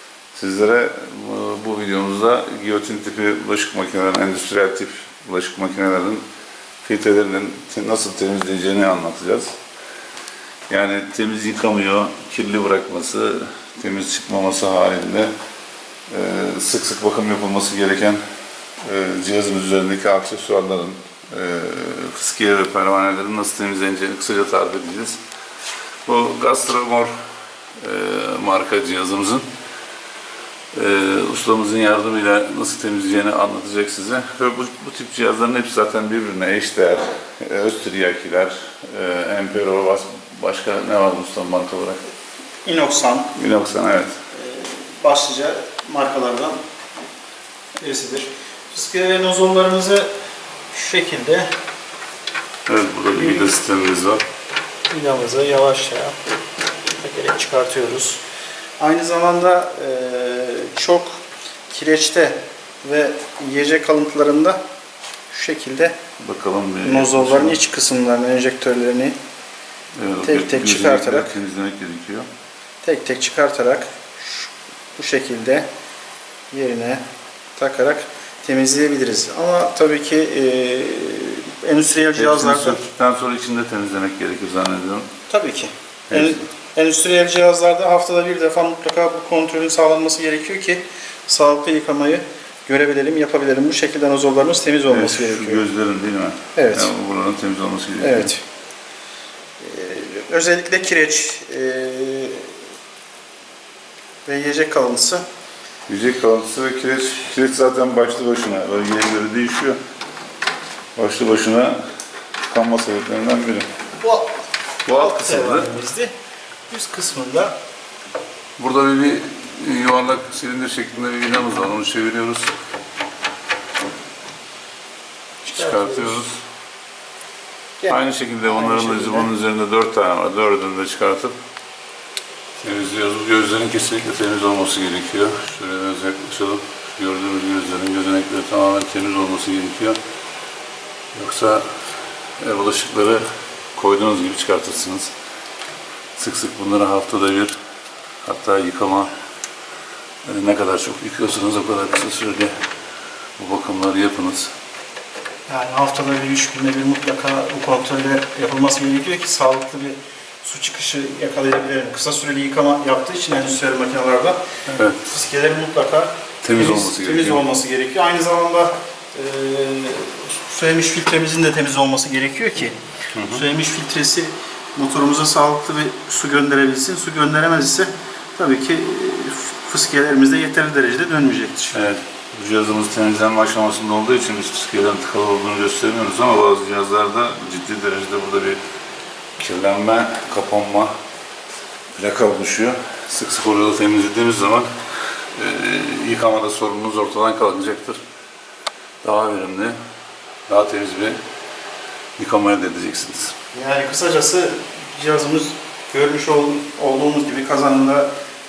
Sizlere bu, bu videomuzda giyotin tipi bulaşık makinelerinin, endüstriyel tip bulaşık makinelerinin filtrelerinin nasıl temizleyeceğini anlatacağız. Yani temiz yıkamıyor, kirli bırakması, temiz çıkmaması halinde e, sık sık bakım yapılması gereken e, cihazın üzerindeki aksesuarların, e, fıskiye ve pervanelerin nasıl temizleneceğini kısaca tarif edeceğiz. Bu Gastromor e, marka cihazımızın e, ustamızın yardımıyla nasıl temizleyeceğini anlatacak size. Ve bu, bu tip cihazların hepsi zaten birbirine eşdeğer. E, Österyakiler, e, Empero, başka ne var ustam marka olarak? Inoxan Inoxan evet. başlıca markalardan birisidir. Fıskiye ve nozollarımızı şu şekilde Evet burada bir vida sistemimiz var. vidamızı yavaşça çıkartıyoruz. Aynı zamanda e, çok kireçte ve yiyecek kalıntılarında şu şekilde Bakalım nozolların iç kısımlarını, enjektörlerini Evet, tek tek çıkartarak- temizlemek gerekiyor. tek tek çıkartarak şu- bu şekilde yerine takarak temizleyebiliriz. Ama tabii ki e, endüstriyel cihazlarda sonra içinde temizlemek gerekiyor zannediyorum. tabii ki Hepsi. en, endüstriyel cihazlarda haftada bir defa mutlaka bu kontrolün sağlanması gerekiyor ki sağlıklı yıkamayı görebilelim, yapabilelim. Bu şekilde nozollarımız temiz olması Evet, şu gerekiyor. gözlerin değil mi? Evet. Yani buranın temiz olması gerekiyor. Evet. Ee, özellikle kireç e, ve yiyecek kalıntısı Yiyecek kalıntısı ve kireç, kireç zaten başlı başına bölgeye göre değişiyor. Başlı başına kanma sebeplerinden biri. bu Bu alt kısımda. Üst kısmında Burada bir, bir yuvarlak silindir şeklinde bir vidamız var. Onu çeviriyoruz. Çıkartıyoruz. Yani Aynı şekilde onların da şekilde. bunun üzerinde dört tane var. Dördünü de çıkartıp temizliyoruz. Gözlerin kesinlikle temiz olması gerekiyor. Şöyle biraz yaklaşalım. Gördüğümüz gözlerin gözenekleri tamamen temiz olması gerekiyor. Yoksa e, bulaşıkları koyduğunuz gibi çıkartırsınız. Sık sık bunları haftada bir hatta yıkama e, ne kadar çok yıkıyorsanız o kadar kısa sürede bu bakımları yapınız. Yani haftada bir, üç günde bir mutlaka bu kontroller yapılması gerekiyor ki sağlıklı bir su çıkışı yakalayabilelim. Kısa süreli yıkama yaptığı için endüstriyel makinelerde Evet. fiskelerin mutlaka Temiz olması temiz gerekiyor. olması gerekiyor. Aynı zamanda e, su emiş filtremizin de temiz olması gerekiyor ki su emiş filtresi motorumuza sağlıklı bir su gönderebilsin. Su gönderemez ise tabii ki e, fıskiyelerimiz de yeterli derecede dönmeyecektir. Evet, cihazımız temizlenme aşamasında olduğu için biz fıskiyenin tıkalı olduğunu göstermiyoruz ama bazı cihazlarda ciddi derecede burada bir kirlenme, kapanma, plaka oluşuyor. Sık sık orada temizlediğimiz zaman e, yıkamada sorununuz ortadan kalkacaktır. Daha verimli, daha temiz bir yıkama elde edeceksiniz. Yani kısacası cihazımız görmüş ol- olduğumuz gibi kazanında